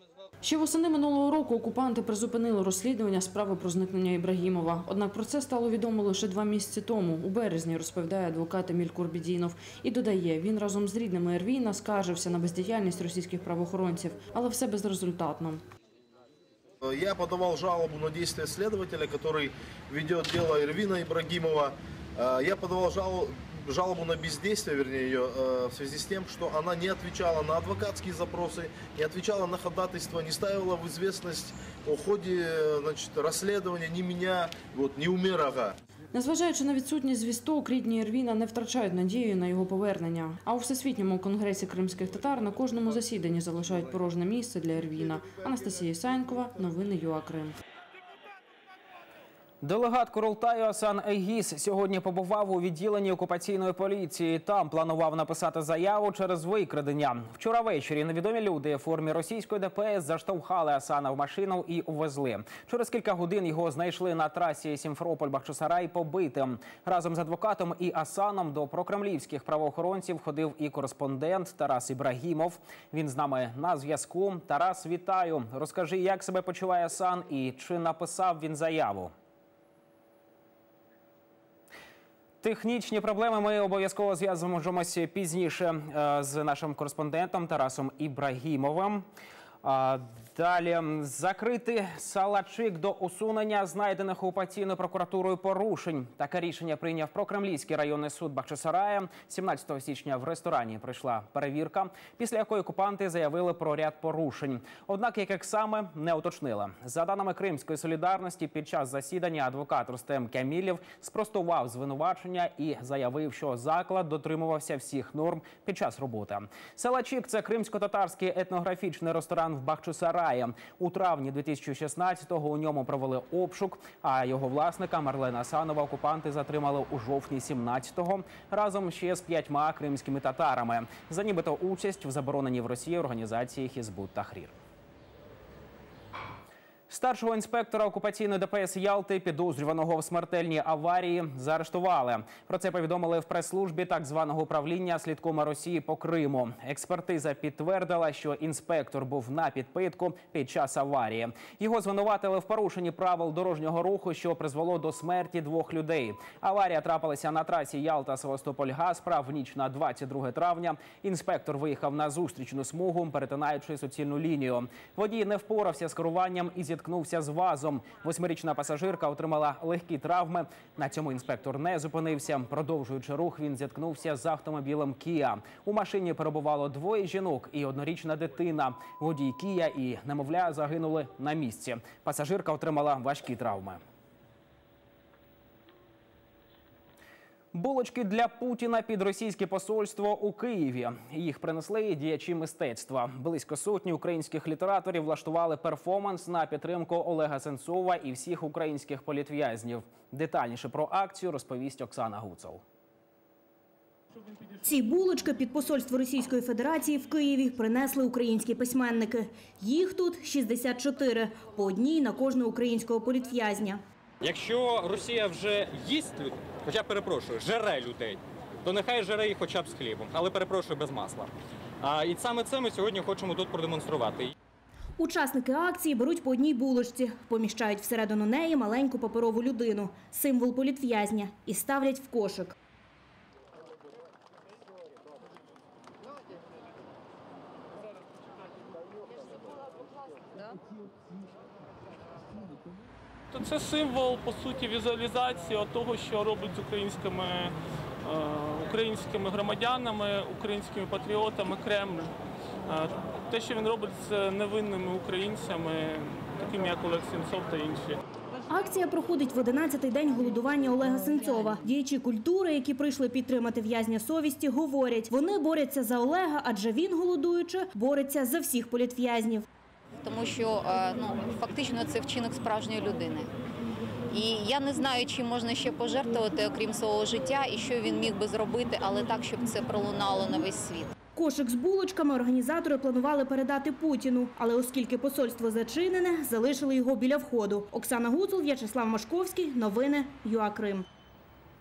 Ще восени минулого року окупанти призупинили розслідування справи про зникнення Ібрагімова. Однак про це стало відомо лише два місяці тому, у березні, розповідає адвокат Еміль Курбідінов. І додає, він разом з рідними Ервіна скаржився на бездіяльність російських правоохоронців, але все безрезультатно. Я подавал жалобу на действия следователя, который ведет дело Ирвина Ибрагимова. Э, Я подавал жалобу, жалобу на бездействие, вернее, ее, э, в связи с тем, что она не отвечала на адвокатские запросы, не отвечала на ходатайство, не ставила в известность о ходе э, значит, расследования ни меня, вот, ни умирага. Незважаючи на відсутність звісток, рідні Ірвіна не втрачають надію на його повернення. А у всесвітньому конгресі кримських татар на кожному засіданні залишають порожне місце для Ірвіна. Анастасія Саєнкова, новини ЮА Крим. Делегат Курултаю Асан Егіс сьогодні побував у відділенні окупаційної поліції. Там планував написати заяву через викрадення. Вчора ввечері невідомі люди в формі російської ДПС заштовхали Асана в машину і увезли. Через кілька годин його знайшли на трасі Сімферополь-Бахчисарай побитим. Разом з адвокатом і Асаном до прокремлівських правоохоронців ходив і кореспондент Тарас Ібрагімов. Він з нами на зв'язку. Тарас, вітаю. Розкажи, як себе почуває Асан і чи написав він заяву? Технічні проблеми ми обов'язково зв'язуємося пізніше е, з нашим кореспондентом Тарасом Ібрагімовим. Далі закрити салачик до усунення знайдених окупаційною прокуратурою порушень. Таке рішення прийняв прокремлівський районний суд Бахчисарая. 17 січня в ресторані прийшла перевірка, після якої окупанти заявили про ряд порушень. Однак, яких саме не уточнили. За даними Кримської солідарності, під час засідання адвокат Рустем Кямілєв спростував звинувачення і заявив, що заклад дотримувався всіх норм під час роботи. Салачик це кримсько-татарський етнографічний ресторан в Бахчисараї. У травні 2016-го у ньому провели обшук. А його власника Марлена Санова окупанти затримали у жовтні 17-го разом ще з п'ятьма кримськими татарами за нібито участь в забороненій в Росії організації Хізбут Тахрір. Старшого інспектора окупаційної ДПС Ялти, підозрюваного в смертельній аварії, заарештували. Про це повідомили в прес-службі так званого управління слідкома Росії по Криму. Експертиза підтвердила, що інспектор був на підпитку під час аварії. Його звинуватили в порушенні правил дорожнього руху, що призвело до смерті двох людей. Аварія трапилася на трасі Ялта Севастополь Гаспра в ніч на 22 травня. Інспектор виїхав на зустрічну смугу, перетинаючи суцільну лінію. Водій не впорався з керуванням і зіткнувся з вазом. Восьмирічна пасажирка отримала легкі травми. На цьому інспектор не зупинився. Продовжуючи рух, він зіткнувся з автомобілем Кія. У машині перебувало двоє жінок і однорічна дитина. Водій Кія і немовля загинули на місці. Пасажирка отримала важкі травми. Булочки для Путіна під російське посольство у Києві. Їх принесли діячі мистецтва. Близько сотні українських літераторів влаштували перформанс на підтримку Олега Сенцова і всіх українських політв'язнів. Детальніше про акцію розповість Оксана Гуцол. Ці булочки під посольство Російської Федерації в Києві принесли українські письменники. Їх тут 64, по одній на кожного українського політв'язня. Якщо Росія вже їсть хоча перепрошую, жере людей, то нехай жере їх хоча б з хлібом, але перепрошую без масла. А і саме це ми сьогодні хочемо тут продемонструвати. Учасники акції беруть по одній булочці, поміщають всередину неї маленьку паперову людину, символ політв'язня, і ставлять в кошик. То це символ, по суті, візуалізації того, що робить з українськими, е, українськими громадянами, українськими патріотами Кремль. Е, те, що він робить з невинними українцями, такими як Олег Сенцов та інші. Акція проходить в 11-й день голодування Олега Сенцова. Діячі культури, які прийшли підтримати в'язня совісті, говорять, вони борються за Олега, адже він, голодуючи, бореться за всіх політв'язнів. Тому що е, ну, фактично це вчинок справжньої людини. І я не знаю, чим можна ще пожертвувати, окрім свого життя, і що він міг би зробити, але так, щоб це пролунало на весь світ. Кошик з булочками організатори планували передати Путіну, але оскільки посольство зачинене, залишили його біля входу. Оксана Гуцул, В'ячеслав Машковський. Новини ЮА Крим.